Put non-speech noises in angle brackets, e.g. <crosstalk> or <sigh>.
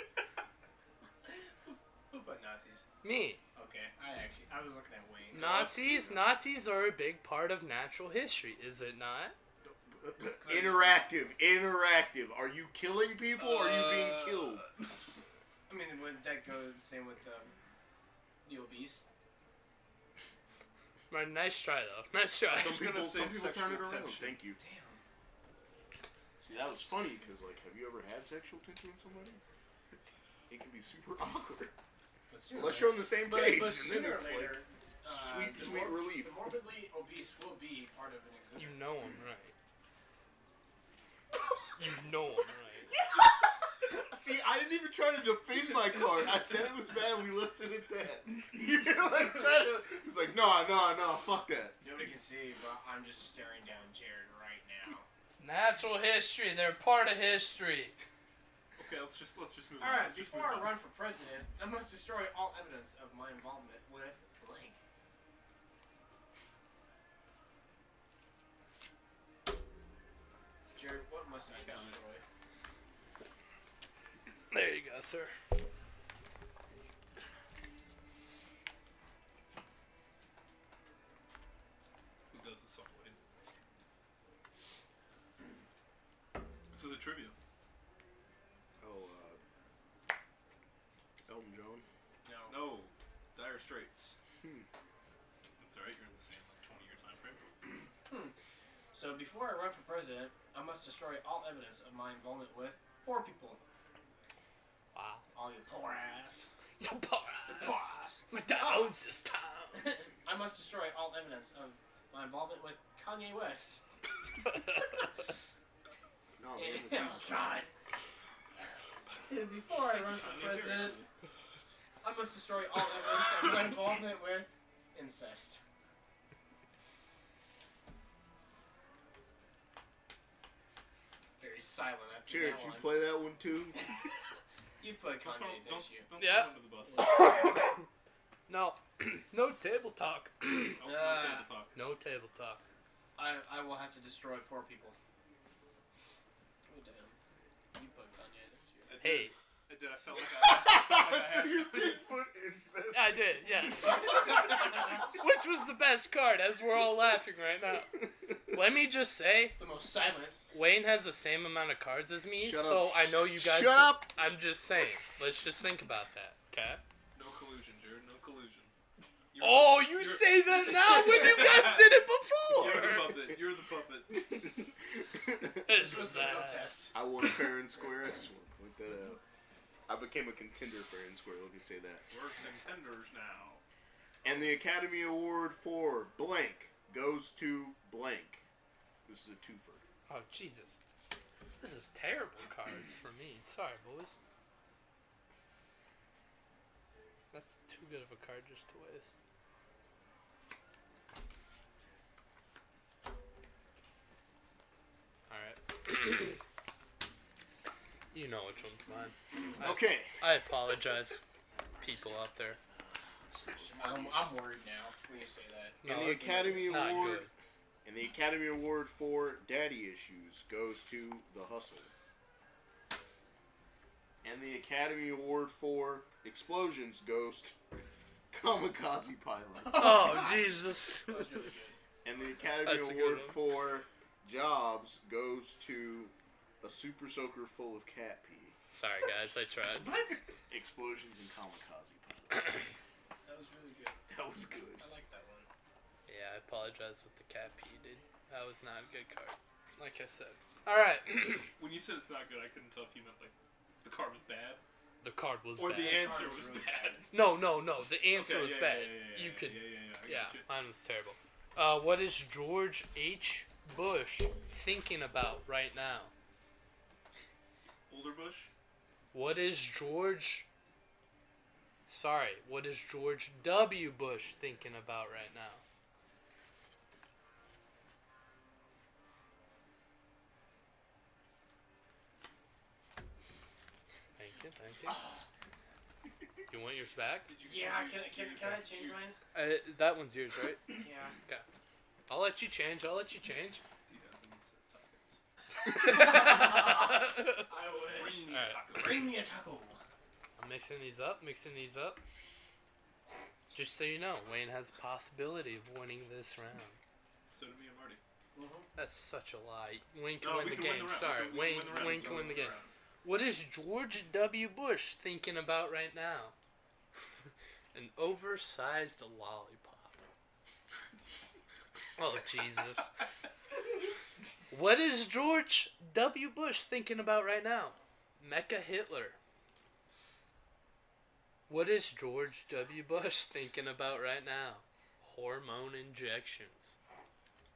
Who put Nazis? Me. Okay, I actually I was looking at Wayne. Nazis, Nazis are a big part of natural history, is it not? Interactive, interactive. Are you killing people or are you being Uh, killed? I mean, wouldn't that go the same with um, the obese? Right, nice try though. Nice try. Some- I was gonna People, say some people turn it sexual around. tension. Thank you. Damn. See, that was funny because, like, have you ever had sexual tension with somebody? It can be super <laughs> awkward But sooner, unless or you're on the same later, page, but, but and then sooner or it's later, uh, sweet, the sweet mor- relief. The morbidly obese will be part of an You exhibit. know him right. You know him right. like. <laughs> See, I didn't even try to defend my card. I said it was bad, and we left it at that. <laughs> You're like trying to. It's like, nah, nah, nah, fuck that. Nobody can see, but I'm just staring down Jared right now. It's natural history. They're part of history. okay, let's just let's just move All on. right, Let's just before move I on. run for president, I must destroy all evidence of my involvement with blank. Jared, what must I Count it. destroy? There you go, sir. Who does this all Wade? This is a trivia. Oh, uh, Elton John. No. No, Dire Straits. Hmm. That's alright. You're in the same like 20 year time frame. So before I run for president, I must destroy all evidence of my involvement with poor people. Wow. All Oh, you poor ass. <laughs> Your Poor boss. ass. McDonald's this <laughs> time. <laughs> I must destroy all evidence of my involvement with Kanye West. <laughs> No, man, And- it's oh, Jesus. God. And before I run for Kanye president, Barry. I must destroy all evidence of my involvement with incest. Very silent after Jared, that you one. play that one too? <laughs> <laughs> you played Don't, Kanye, don't, didn't you? don't Yeah. throw him under the bus. No, <clears throat> no table talk. Oh, no Ah. table talk. No table talk. I, I will have to destroy poor people. Oh damn! You put Kanye this year. I Hey, did- I did. I felt like I, so you did put incest. I did, <laughs> yes. <laughs> Which was the best card as we're all laughing right now. Let me just say, It's the most silent. Wayne has the same amount of cards as me, Shut so up. I know you guys. Shut up! <laughs> I'm just saying. Let's just think about that, okay? no collusion, Jared. No collusion. You're, Oh, you you're- say <laughs> that now when you guys did You're the it before! puppet. You're the puppet. This This was was the real that. test. I won fair and square. I just want to point that out. I became a contender fair and square. Let me say that. We're contenders now. And the Academy Award for blank goes to blank. This is a twofer. Oh, Jesus. This is terrible cards for me. Sorry, boys. That's too good of a card just to waste. Alright. <clears throat> you know which one's mine. I- Okay. I apologize, people out there. I'm, I'm worried now when you say that. No, And the it's- Academy it's not Award- good. And the Academy Award for daddy issues goes to The Hustle. And the Academy Award for explosions goes to <laughs> Kamikaze Pilots. <laughs> Oh, Jesus. <laughs> That was really good. And the Academy That's a good Award for one. jobs goes to A Super Soaker Full of Cat Pee. Sorry, guys, I tried. What? Explosions and kamikaze. pilots. That was really good. that was good. I like that one. Yeah, I apologize with the cat pee, dude. That was not a good card. Like I said. <clears throat> Alright. When you said it's not good, I couldn't tell if you meant like the card was bad the card was or bad. the answer Card was really was bad. no, no, no. The answer was Okay, yeah, yeah, bad. yeah, yeah, yeah, you yeah, could. Yeah, yeah, yeah. I Yeah, got you. mine was terrible. Uh, what is George H. Bush thinking about right now? Older Bush. What is George. Sorry, what is George W. Bush thinking about right now? Thank you, thank you. You want yours back? Did you? Yeah, you- can, can, you- can I change you- mine? Uh, that one's yours, right? Yeah. I'll let you change. I'll let you change. Yeah, I think it says tacos. I'm I Bring me Alright. tacos. Bring me a taco. mixing these up, mixing these up. Just so you know, Wayne has a possibility of winning this round. So do me and Marty. That's such a lie. Wayne can No, win the we can game. win the round. Sorry, We can- we Wayne, can win the round. Wayne can win the game. What is George W. Bush thinking about right now? <laughs> An oversized lollipop. Oh, Jesus. What is George W. Bush thinking about right now? Mecha Hitler. What is George W. Bush thinking about right now? Hormone injections.